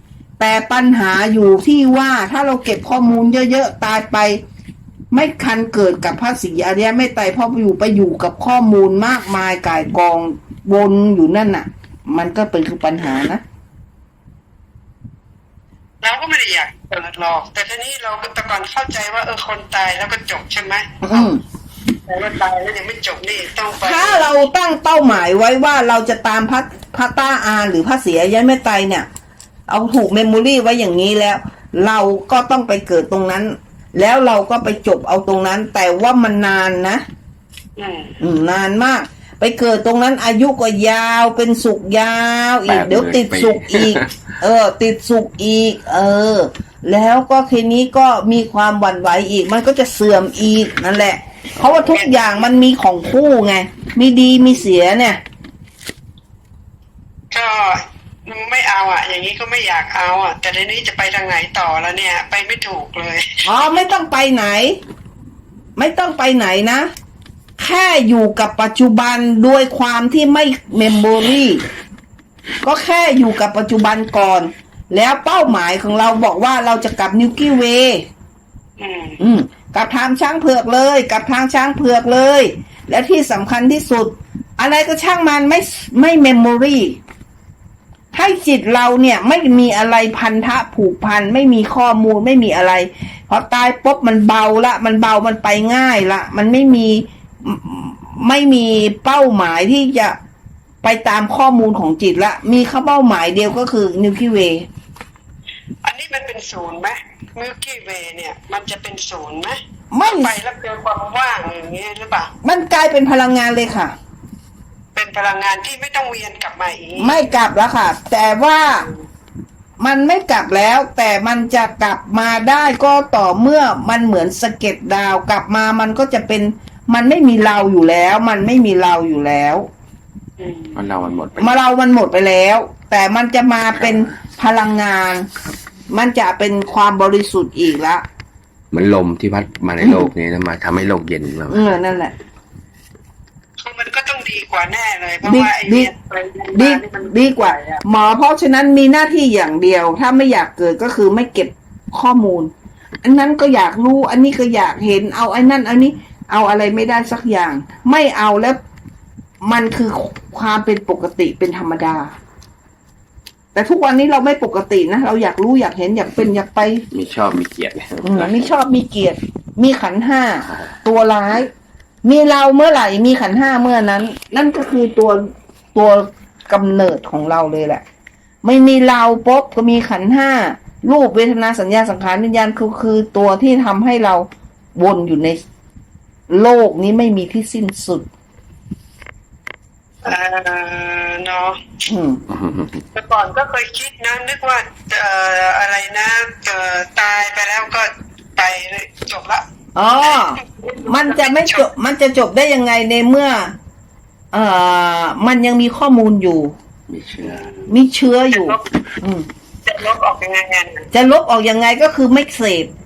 แต่ปัญหาอยู่ที่ว่าถ้าเราเก็บข้อมูลเยอะๆตายไป ไม่คันเกิดกับพระศรีอริยไม่ไตรเพราะอยู่ไปอยู่กับข้อมูลมากมายกายกองวนอยู่นั่นน่ะ มันก็เป็นคือปัญหานะ ก็ไม่ได้อยากเกิดหรอก แต่ทีนี้เราก็แต่ก่อนเข้าใจว่าเออคนตายแล้วก็จบใช่ไหมอืมแต่ว่าตายแล้วยังไม่จบนี่ต้องไปถ้าเราตั้งเป้าหมายไว้ว่าเราจะตามพระพระต้าอาหรือพระเสียย้ายแม่ไตรเนี่ย เอาถูกเมมโมรี่ไว้อย่างนี้แล้ว เราก็ต้องไปเกิดตรงนั้น แล้วเราก็ไปจบเอาตรงนั้น แต่ว่ามันนานนะ อืมอืมนานมาก ไปเกิดตรงนั้นอายุก็ยาวเป็นสุขยาวอีก80,000เดี๋ยวติดปีสุขอีก เออ ติดสุขอีก เออ แล้วก็ทีนี้ก็มีความหวั่นไหวอีก มันก็จะเสื่อมอีกนั่นแหละ เพราะว่าทุกอย่างมันมีของคู่ไง มีดีมีเสียเนี่ย ก็ไม่เอาอะ อย่างนี้ก็ไม่อยากเอาอะ แต่ทีนี้จะไปทางไหนต่อแล้วเนี่ย ไปไม่ถูกเลย อ๋อ ไม่ต้องไปไหน ไม่ต้องไปไหนนะ แค่อยู่กับปัจจุบันด้วยความที่ไม่เมมโมรีก็แค่อยู่กับปัจจุบันก่อน แล้วเป้าหมายของเราบอกว่าเราจะกลับนิวกี้เวย์อืมอืมกลับทางช้างเผือกเลย กลับทางช้างเผือกเลย และที่สำคัญที่สุด อะไรก็ช่างมันไม่ไม่เมมโมรีให้จิตเราเนี่ยไม่มีอะไรพันธะผูกพัน ไม่มีข้อมูลไม่มีอะไรพอตายปุ๊บมันเบาละ มันเบามันไปง่ายละ มันไม่มี ไม่ไม่มีเป้าหมายที่จะไปตามข้อมูลของจิตละ มีข้าเป้าหมายเดียวก็คือนิวคิเวอันนี้มันเป็นศูนย์ไหมมิลกี้เวเนี่ย มันจะเป็นศูนย์ไหมไม่ไปแล้วเจอความว่างอย่างนี้หรือเปล่า มันกลายเป็นพลังงานเลยค่ะ เป็นพลังงานที่ไม่ต้องเวียนกลับมาอีก ไม่กลับแล้วค่ะ แต่ว่ามันไม่กลับแล้ว แต่มันจะกลับมาได้ก็ต่อเมื่อมันเหมือนสะเก็ดดาวกลับมามันก็จะเป็น มันไม่มีเราอยู่แล้ว มันไม่มีเราอยู่แล้วอืมมันเรามันหมดไปมาเรามันหมดไปแล้ว แต่มันจะมาเป็นพลังงาน มันจะเป็นความบริสุทธิ์อีกละเหมือนลมที่พัดมาในโลกนี้แล้วมาทำให้โลกเย็นมาเออนั่นแหละ คือมันก็ต้องดีกว่าแน่เลยเพราะดีว่าไอ้ดีเวียนไปเวียนดีมานี่มันดีกว่า หมอเพราะฉะนั้นมีหน้าที่อย่างเดียว ถ้าไม่อยากเกิดก็คือไม่เก็บข้อมูล อันนั้นก็อยากรู้ อันนี้ก็อยากเห็นเอาไอ้นั่นอันนี้ เอาอะไรไม่ได้สักอย่าง ไม่เอาแล้วมันคือความเป็นปกติเป็นธรรมดา แต่ทุกวันนี้เราไม่ปกตินะ เราอยากรู้อยากเห็นอยากเป็นอยากไป มีชอบมีเกลียดอืมไม่ชอบมีเกียรติ มีขันธ์ห้าตัวร้าย มีเราเมื่อไหร่มีขันธ์ห้าเมื่อนั้น นั่นก็คือตัวตัวกำเนิดของเราเลยแหละ ไม่มีเราปุ๊บก็มีขันธ์ห้ารูปเวทนาสัญญาสังขารวิญญาณคือคือตัวที่ทำให้เราวนอยู่ใน โลกนี้ไม่มีที่สิ้นสุดเออเนาะอืมแต่ก่อนก็เคยคิดนะ นึกว่าเอ่ออะไรนะเอ่อตายไปแล้วก็ไปเลยจบละอ๋อ มันจะไม่จบ มันจะจบได้ยังไงในเมื่อ เอ่อ มันยังมีข้อมูลอยู่ มีเชื่อมีเชื้ออยู่ อืมจะลบออกยังไงอะจะลบออกยังไงก็คือไม่เสพ